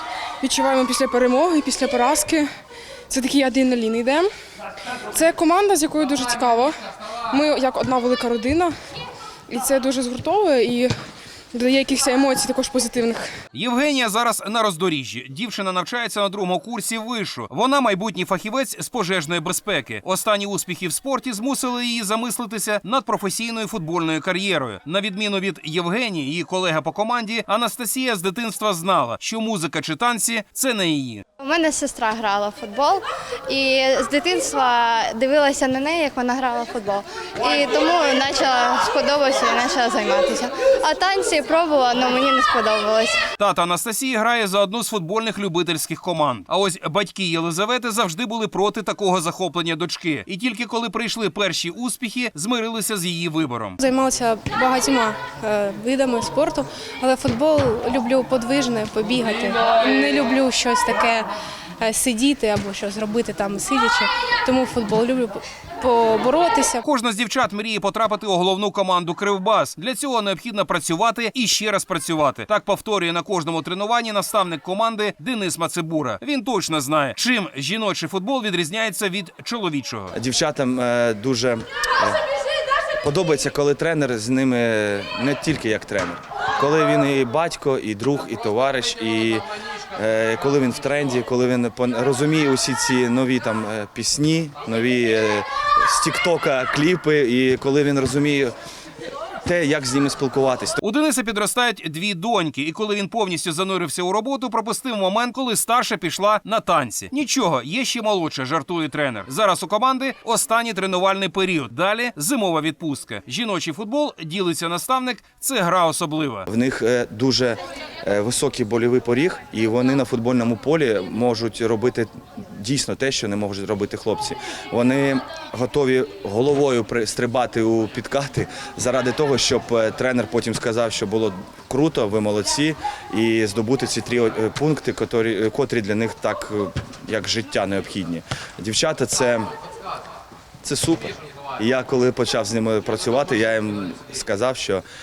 відчуваємо після перемоги, після поразки. Це такий адреналін йде. Це команда, з якою дуже цікаво. Ми як одна велика родина, і це дуже згуртовує і додає якихось емоцій, також позитивних. Євгенія зараз на роздоріжжі. Дівчина навчається на другому курсі вишу. Вона майбутній фахівець з пожежної безпеки. Останні успіхи в спорті змусили її замислитися над професійною футбольною кар'єрою. На відміну від Євгенії, її колега по команді Анастасія з дитинства знала, що музика чи танці це не її. У мене сестра грала в футбол, і з дитинства дивилася на неї, як вона грала в футбол. І тому почала сподобалося і почала займатися. А танці пробувала, але мені не сподобалось. Тата Анастасії грає за одну з футбольних любительських команд. А ось батьки Єлизавети завжди були проти такого захоплення дочки. І тільки коли прийшли перші успіхи, змирилися з її вибором. Займалася багатьма е, видами спорту, але футбол люблю подвижне, побігати. Не люблю щось таке сидіти або щось робити там сидячи. Тому футбол люблю поборотися. Кожна з дівчат мріє потрапити у головну команду Кривбас. Для цього необхідно працювати і ще раз працювати. Так повторює на кожному тренуванні наставник команди Денис Мацебура. Він точно знає, чим жіночий футбол відрізняється від чоловічого. Дівчатам е, дуже е, подобається, коли тренер з ними не тільки як тренер, коли він і батько, і друг, і товариш, і е, коли він в тренді, коли він розуміє усі ці нові там е, пісні, нові е, з Тіктока кліпи, і коли він розуміє те, як з ними спілкуватись. У Дениса підростають дві доньки, і коли він повністю занурився у роботу, пропустив момент, коли старша пішла на танці. Нічого, є ще молодша, жартує тренер. Зараз у команди останній тренувальний період. Далі зимова відпустка. Жіночий футбол ділиться наставник. Це гра особлива. В них е, дуже е, високий больовий поріг, і вони на футбольному полі можуть робити дійсно те, що не можуть робити хлопці. Вони готові головою стрибати у підкати заради того, щоб е, тренер потім сказав, що було круто, ви молодці, і здобути ці три е, пункти, котрі, е, для них так е, як життя необхідні. Дівчата це це супер. Я коли почав з ними працювати, я їм сказав, що